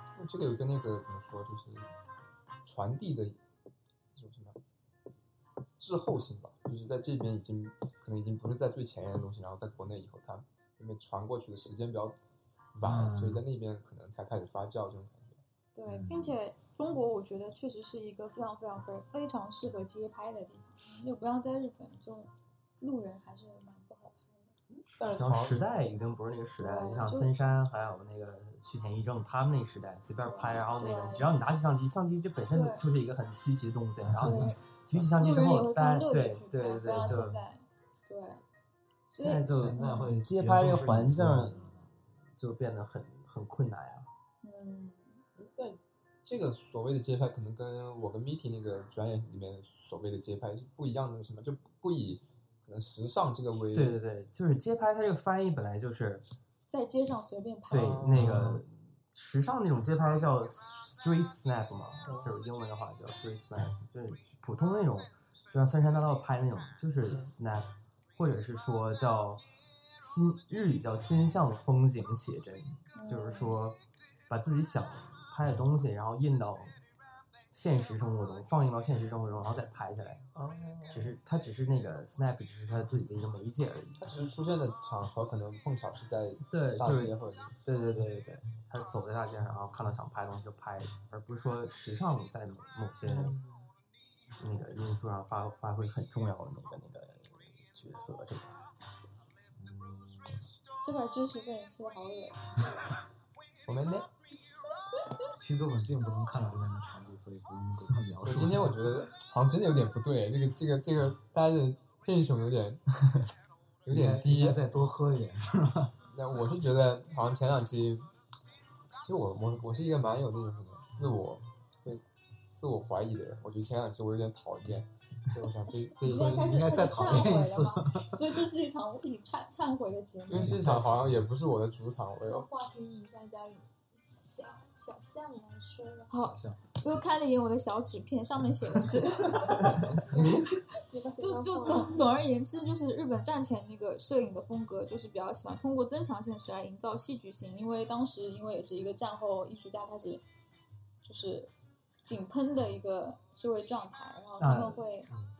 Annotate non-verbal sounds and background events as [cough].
那这个有跟那个怎么说，就是传递的一种什么滞后性吧，就是在这边已经可能已经不是在最前沿的东西，然后在国内以后，它因为传过去的时间比较晚，嗯所以在那边可能才开始发酵这种感觉。对嗯，并且中国我觉得确实是一个非常非常非常非常适合街拍的地方，就不像在日本，就路人还是蛮不好拍的。但是然后好时像代已经不是那个时代了，对你像就森山还有那个须田义正他们那时代，随便拍，对然后那种对只要你拿起相机，相机这本身对就是一个很稀奇的东西，然后你对举起相机路之人也后，会非常大家乐对意对去拍，对不像现对，就在，对现在就现在会街拍这个环境严重是隐私就变得很很困难啊呀、嗯，但这个所谓的街拍，可能跟我跟 Miki 那个专业里面所谓的街拍是不一样的，什么就不以可能时尚这个为对对对，就是街拍它这个翻译本来就是在街上随便拍，对那个时尚那种街拍叫 street snap 嘛，就是英文的话叫 street snap，就是普通那种，就像三山大道拍那种，就是 snap，或者是说叫新日语叫心向风景写真，就是说把自己想拍的东西，然后印到现实生活中，放映到现实生活中，然后再拍下来。哦，只是它只是那个 snap，只是它自己的一个媒介而已。它只是出现的场合可能碰巧是在对，大就街是或者对对对对对，他走在大街上，然后看到想拍的东西就拍，而不是说时尚在某某些那个因素上发发挥很重要的那个那个角色这种。这块知识被你说的好恶心。我们那听众们并不能看到这边的场景，所以不用给他描我述。今天我觉得 [laughs] 好像真的有点不对，这个这个这个大家的英雄有点 [laughs] 有点应低该。再多喝一点。那我是觉得好像前两期，其实我我我是一个蛮有那种什么自我会自我怀疑的人，我觉得前两期我有点讨厌，所以我想这这一你现在开期，始应该开始再忏讨悔论一次了 [laughs] 吗？所以这是一场为你忏忏悔的节目因嗯为。这场好像也不是我的主场，我从要话题引向家里小小象来说吧，好，像我又看了一眼我的小纸片，上面写的 [laughs] 是，你把就就总总而言之，就是日本战前那个摄影的风格，就是比较喜欢通过增强现实来营造戏剧性，因为当时因为也是一个战后艺术家开始就是井喷的一个社会状态，然后他啊们会，